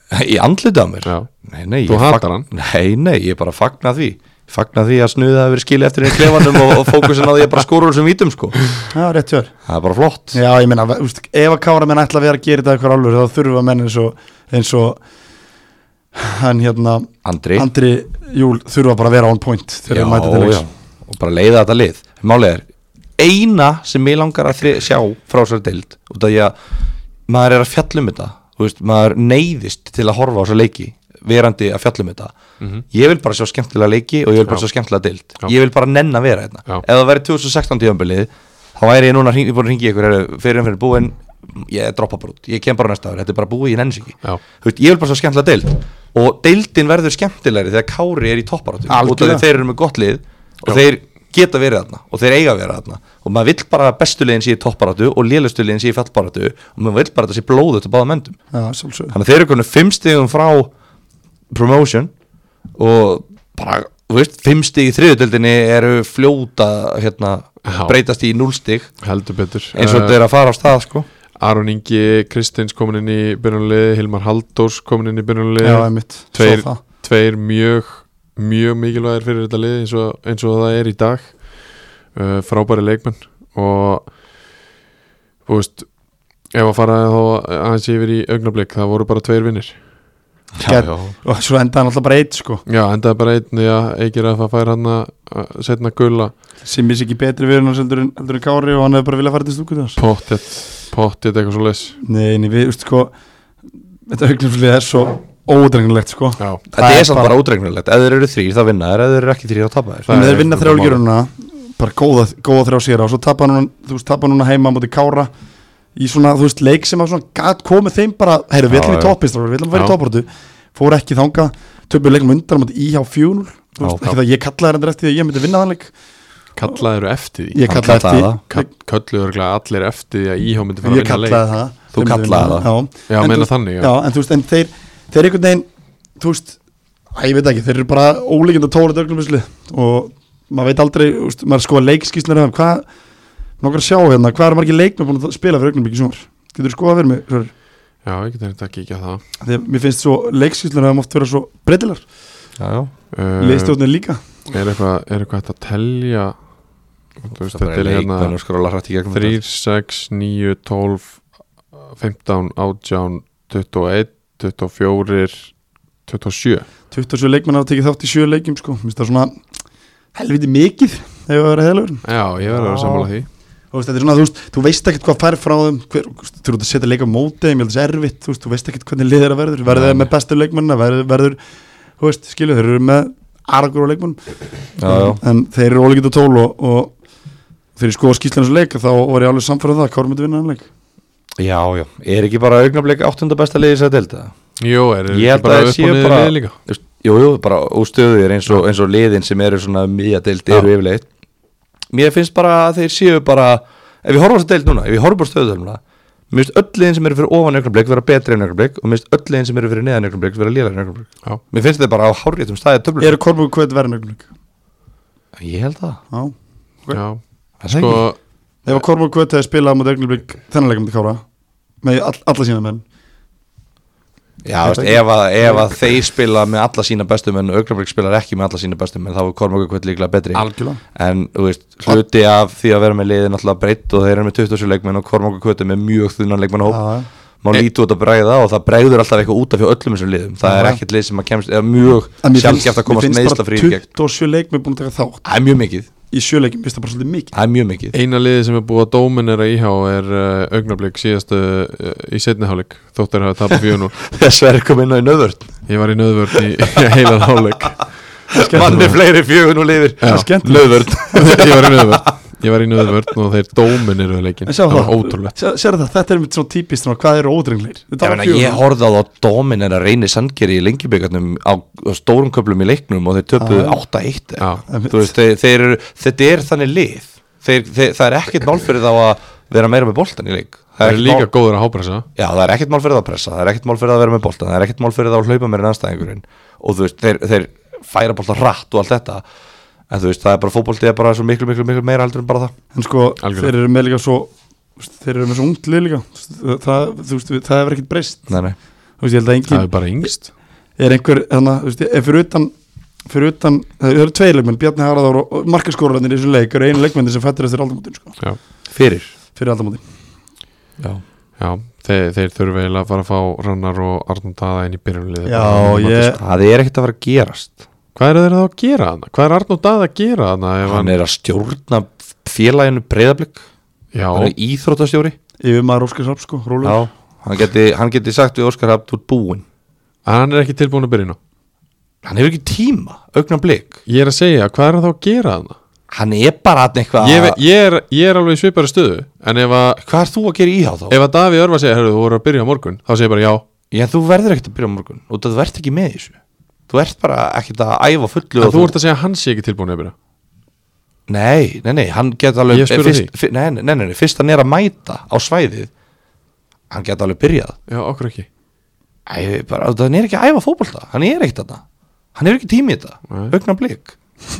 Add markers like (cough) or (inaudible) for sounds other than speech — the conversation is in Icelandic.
í andlitið á mér Já, Nei, nei, Þú ég hatar fag- hann? Nei, nei, ég bara fagna því Fagna því að snuða að vera skilja eftir í klefanum og, og fókusin á því að bara skóra úr sem vítum sko Það já, rétt hjör er bara flott já, ég meina, úst, ef að kára menn ætla að vera að gera þetta eitthvað alveg þá þurfa menn eins og, eins og hann hérna Andri, Andri Júl þurfa bara að vera on point þegar já, þeir mæta til já, leiks og bara leiða þetta lið Málið er, eina sem ég langar að þri- sjá frá sér deild út af því að maður er að fjalla um þetta þú veist, maður neyðist til að horfa á svo leiki verandi að fjalla um þetta ég vil bara sjá skemmtilega leiki og ég vil bara Mhm. Já. sjá skemmtilega deild Já. ég vil bara nenn að vera hérna Já. ef það væri 2016 tíðanbilið þá væri ég núna hring- búin að ringi ykkur heyrðu, fyrir en fyrir búin ég droppa bara út, ég kem bara næsta ári þetta er bara búið, ég nenni sig ekki Já. Þú veist, ég vil bara sjá skemmtilega deild og deildin verður skemmtilegri þegar Kári er í topparátu út af því Algjörlega. að þeir eru með gott lið og Já. þeir geta verið þarna og þeir eiga að vera þarna og maður vill bara að bestu liðin sé í topparatu og lélustu liðin sé í fallbaratu og maður vill bara að þetta sé blóðut á báða mendum já, sjálfsögðu. þannig að þeir eru konum fimm stigum frá promotion og bara, þú veist, fimm stig í þriðutöldinni eru fljóta hérna, Já. breytast í núlstig heldur betur Eh, eins og þetta er að fara á stað sko Aron Ingi, Kristins komin inn í byrjunarliði, Hilmar Halldórs komin inn í já, byrjunarliði, einmitt, Tveir- svo það tveir mjög mjög mikilvægir fyrir þetta lið eins og, eins og það er í dag uh, frábæri leikmenn og þú veist ef að fara þá aðeins yfir í augnablik það voru bara tveir vinnir Gæt- og svo endaði hann alltaf bara eitt sko já, endaði bara einn því að Eikir að það fær hann að setna gulla sem vissi ekki betri við hann heldur, en- heldur en Kári og hann hefði bara viljað fara til stúkunni hans pottet, pottet eitthvað svo leis nei, nei, við, veist sko þetta augnumflið er svo ódrengilegt sko já, Þetta er samt bara ódregnulegt, ef þeir eru þrýr þá vinna þeir, ef þeir eru ekki þrýr þá tapa þeir Þannig að Það þeir er vinna bara mál. þrjálgjöruna bara góða, góða þrjá sér og svo tapa núna, þú veist, tapa núna heima á móti Kára í svona, þú veist, leik sem að svona gat komið þeim bara, heyrðu, við Já, ætlum í já. toppistráður, við ætlum að vera í Já. topportu fór ekki þanga, töpuðu leikum undan á móti íhjá fjúnul, þú veist, Já, ekki það ég kallaði þér endur eftir því að ég myndi vinna þann leik kallaður eftir því ég Hann kallaði kallaði eftir það. því, Kall- kölluðu örugglega allir eftir því að íhá myndi fara ég að vinna leik kallaði það Þú Þeir myndu kallaðir vinna það. það, já, já En þú meina veist- þannig, já, já, en þú veist, en þeir þeir einhvern veginn, þú veist að ég veit ekki, þeir eru bara ólíkind að tóla döglumisli og maður veit aldrei, þú veist, maður skoða leikskísnir eða hvað, nokkar að sjá hérna hvað eru margir leikmenn búin að spila fyrir augnum í sumar getur þú skoða fyrir mig, Sverrir? já, ég get þetta ekki ekki að það því að mér finnst svo leikskísnir eða oft vera svo breytilar, Já, Uh, leikstjórnir líka er eitthvað er eitthvað hægt að telja Þú veist, þetta þetta er er leik, hérna menn skróla hrætt í gegnum 3, 6, 9, 12 15, 18 21, 24 27 27 leikmenn hafa tekið þátt í 7 leikjum sko, mér finnst það svona helviti mikið ef að vera heðalur Já, ég verður að Já. sammála því þú veist, þetta er svona, þú veist, þú veist ekkert hvað fær frá þeim hver, þú veist, þú ert að setja leika á móti þeim, ég held þessi erfitt, þú veist, þú veist ekkert hvernig liðir að verður verður þeir með bestu leikmennina, verður, verður þú veist, skilju, þeir eru með aragur og leikmenn, Já, já, Mm. en þeir eru ólíkind og tól og, og þegar ég skoða skýslega þessu leik, þá var ég alveg samfæður það, hvað er myndi vinna hann leik? já, já Er ekki bara augnablik áttunda besta liðið sér að delta? Jú, er Ég ekki held bara að upp séu og niður bara- liðið líka Jú, jú, bara óstöðuðir eins, og- eins og liðin sem eru svona mýja deild eru yfirleitt Mér finnst bara að þeir séu bara Ef ég horfa á þess að deild núna, ef ég horfa bara stöðuðum Mér finnst öll liðin sem eru fyrir ofan augnablik vera betri en augnablik og mér finnst öll liðin sem eru fyrir neðan augnablik vera lélega en augnablik Já. Mér finnst þeir bara á háréttum staðið töflur Eru Kormáku hvað verður leik? Ég held það Já, Já, Það er sko, ekki. ef að Kormáku hvað hefði spilað á móti Augnablik þennan leikum til Kára með all, alla sína menn Já, veist, ef, að, ef að þeir spila með alla sína bestu menn og Augnablik spilar ekki með alla sína bestu menn þá er Kormáka kvöld líklega betri Algjörlega. en þú veist, hluti af því að vera með liðin alltaf breytt og þeir eru með 27 leikmenn og Kormáka kvöld er með mjög þunnan leikmenn hóp Já, já. má lítu út að bregða og það bregður alltaf eitthvað út af fyrir öllum þessum liðum það Já, er já. ekkert lið sem að kemst eða mjög En mér finnst- sjálfgeft að mér komast finnst meðsla bara frí gegn 27 leikmenn búin að taka þátt það er mjög mikið í sjöleikjum, mér finnst það bara svolítið mikið það er mjög mikið eina liðið sem er búið að dóminera íhá er uh, augnablik síðast uh, í setniháleik þóttir hafa tapað fjónu Eh. þess að er komin inn á í nöðvörn Ég var í nöðvörn í (laughs) heilan háleik mann með fleiri fjögun og lifir Já. nöðvörn (laughs) Ég var í nöðvörn Ég var í nöðvörn og þeir dóminiru leikin En sjá það, var ótrúlegt Sjá- sérðu það, þetta er mitt svona típist svona, hvað eru ódrenglir Ég, meina, um ég horfði á það dómin en að reyni sandgeri í lengjubikarnum á, á stórum köflum í leiknum og þeir töpuðu Já. 8-1 eða- Ah. Þú veist, þeir, þeir, eru- þetta er þannig lið þeir, þeir, það er ekkert mál fyrir þá að vera meira með boltan í leik Það er ekkert líka mál, góður að hápressa Já, það er ekkert mál fyrir það að pressa það er ekkert mál fyrir það að vera með boltan það er ekkert mál fyrir það að hlaupa meira en anstæðingurinn og þú veist, þeir, þeir færa boltan rætt og allt þetta en þú veist, það er bara fótbolti er bara svo miklu, miklu, miklu meira heldur en bara það en sko, Algjörlega. þeir eru með líka svo þú veist, þeir eru með svo ungt lið líka Þú veist, það, þú veist, það hefur ekkert breyst Nei, nei, þú veist, ég held að Það engin, er bara yngst er einhver þannig, þú veist, ef fyrir utan fyrir utan, það eru tveir leikmenn, Bjarni Harðar og markaskóruleginn í þessum leik eru einu leikmenn sem fættir eftir aldamótin, sko, Já, fyrir fyrir aldamótin Já, já þeir, þeir þurfa eiginlega að fara að fá Rannar og Arnum Daða inn í byrjumlið ég sko. það er ekkert að fara að gerast Hvað er þeir þá að gera hana? Hvað er Arnum Daða að gera hana? ef hann er að stjórna félaginu breyðablík Já, hann er íþróttastjóri yfir maður Óskar Sarp, sko, rólegur já, hann, geti, hann geti sagt við Óskar Hafn þú ert búinn hann er ekki tilbúin að byrja nú hann hefur ekki tíma, augnan blik Ég er að segja, hvað er hann þá að gera hana? hann er bara hann eitthvað Ég, ve- ég, er, ég er alveg í svipari stöðu En ef að, hvað er þú að gera í þá þá? ef að Daví Örvar segja Herru, þú voru að byrja á morgun Þá segir ég bara já já, þú verður ekkert að byrja á morgun og þú ert ekki með í þessu þú ert bara ekkert að æfa fullu En og þú ert að segja að hann sé ekki tilbúin að byrja nei, nei, nei, hann geti alveg Ég spyr að fyrst, fyr, nei, nei, nei, nei, fyrst hann er að mæta á svæðið hann geti alveg byrjað Já, okkur ekki Æ, bara, hann er ekki að æfa fótbolta hann er ekkert þarna, hann hefur ekki tími í þetta augnan blik (laughs)